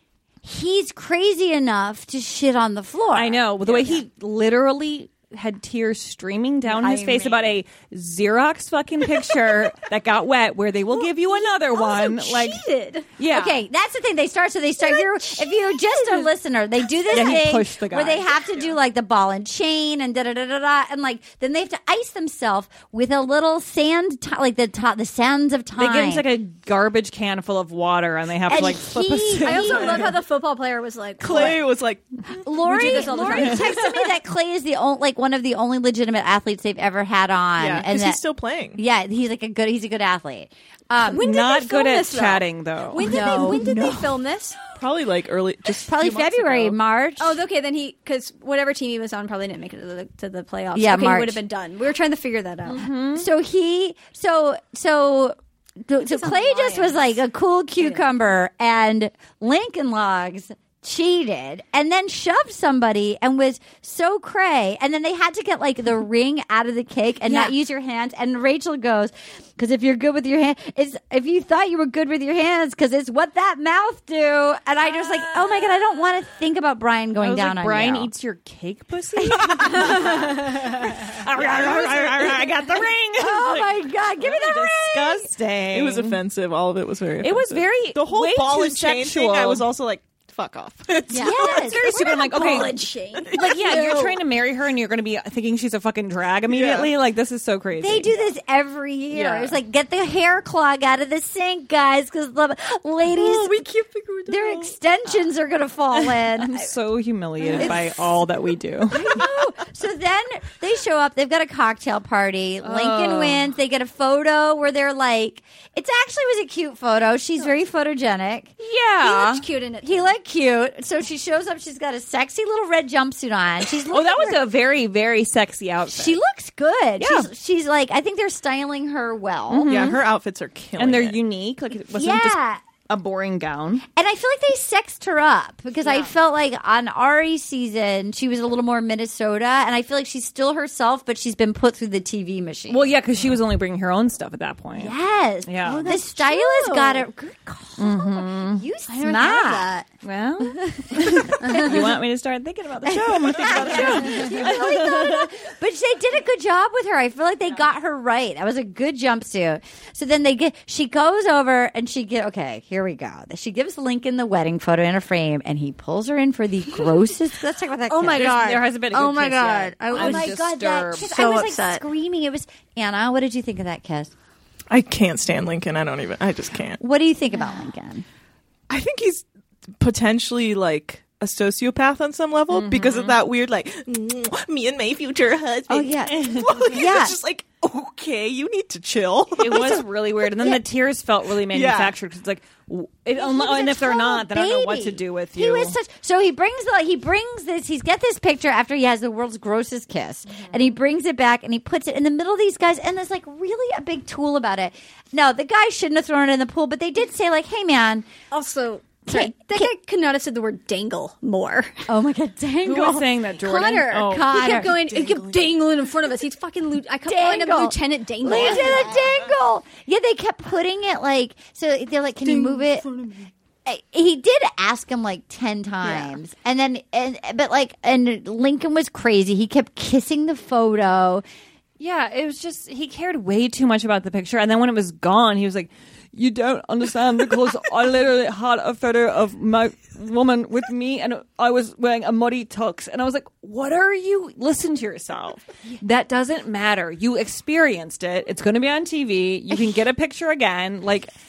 he's crazy enough to shit on the floor. I know the way he literally had tears streaming down his I face mean- about a Xerox fucking picture that got wet, where they will give you another one. Like, cheated. yeah, Okay, that's the thing. They start, so they start. If you're, if you're just a listener, they do this Yeah, he pushed the thing guy. where they have to do like the ball and chain and da da da da da, and like then they have to ice themselves with a little sand, ti- like the to- the sands of They time. get into like a garbage can full of water, and they have And to like flip a he- switch. I also love how the football player was like Clay was like, Lori, this all the Lori time. texted me that Clay is the only, like one of the only legitimate athletes they've ever had on, yeah, and because that, he's still playing. yeah, he's like a good, he's a good athlete. Um, When did they Not film good at this, though? chatting though. When did No, they, when did they film this? Probably like early, just probably few months February, ago. March. Oh, okay. Then he because whatever team he was on probably didn't make it to the, to the playoffs. Mm-hmm. Yeah, okay, he March. would have been done. We were trying to figure that out. so he, so so. So so on Clay the just was like Lions. a cool cucumber, and Lincoln Logs cheated, and then shoved somebody, and was so cray. And then they had to get like the ring out of the cake and not Yeah. use your hands. And Rachel goes, "Because if you're good with your hand, it's if you thought you were good with your hands, because it's what that mouth do." And I just like, oh my god, I don't want to think about Brian I going was down like, on Brian you. eats your cake, pussy. I got the ring. Oh Like, my god, give me that ring! disgusting. It was offensive. All of it was very. It was offensive. very- the whole way ball too and chain thing. sexual. I was also like, fuck off. It's Yeah. like, Yes. It's very stupid. I'm like, okay, Ball and chain. like yeah, you're trying to marry her and you're going to be thinking she's a fucking drag immediately. Like this is so crazy. They do this every year. Yeah. It's like get the hair clog out of the sink, guys, because the ladies, can't figure it their extensions are gonna fall in. So humiliated by all that we do. so then they show up. They've got a cocktail party. Oh. Lincoln wins. They get a photo where they're like, it's actually was a cute photo. She's very photogenic. He yeah. looked cute in it. He looked cute. So she shows up. She's got a sexy little red jumpsuit on. She's Oh, that was a very very sexy outfit. she looks good. Yeah. Mm-hmm. She's, she's like, I think they're styling her well. Yeah, her outfits are killing. and they're it. unique. Like it wasn't just Yeah. a boring gown. And I feel like they sexed her up because I felt like on Ari's season she was a little more Minnesota, and I feel like she's still herself, but she's been put through the TV machine. Well, yeah, because she was only bringing her own stuff at that point. yes, Yeah. Oh, the stylist true. got it. Good call. You Mm-hmm. I never heard of smart. that. Well, Oh you want me to start thinking about the show? I'm going to think about the show. But they did a good job with her. I feel like they got her right. That was a good jumpsuit. So then they get she goes over and she get okay, here we go. She gives Lincoln the wedding photo in a frame and he pulls her in for the grossest let's talk about that. Oh my kiss. god! there hasn't been a oh good my kiss god! yet. I Oh was Oh my god, that disturbed. kiss. I So was like upset. screaming. It was Anna, what did you think of that kiss? I can't stand Lincoln. I don't even. I just can't. What do you think about Lincoln? I think he's potentially like a sociopath on some level because of that weird like me and my future husband. Oh, yeah. Yeah. yeah. It's just like okay, you need to chill. It was really weird, and then the tears felt really manufactured because it's like, w- it, He was and a if they're total not, then I don't know what to baby. do with you. He was such so he brings the he brings this he's get this picture after he has the world's grossest kiss Mm-hmm. and he brings it back and he puts it in the middle of these guys and there's like really a big tool about it. No, the guy shouldn't have thrown it in the pool, but they did say like, "Hey man, Also, Sorry, I think I could not have said the word dangle more. Oh my god, Who dangle. was saying that, Jordan? Connor, Oh. he Connor. kept going, he kept dangling in front of us. He's fucking. Lu- I kept calling him Dangle. Lieutenant Dangle. Lieutenant Dangle. Yeah, they kept putting it like so. They're like, "Can you move it?" Uh, He did ask him like ten times, and then and but like and Lincoln was crazy. He kept kissing the photo. Yeah, it was just he cared way too much about the picture, and then when it was gone, he was like, "You don't understand because I literally had a photo of my woman with me, and I was wearing a muddy tux." And I was like, "What are you? Listen to yourself. That doesn't matter. You experienced it. It's going to be on TV. You can get a picture again. Like."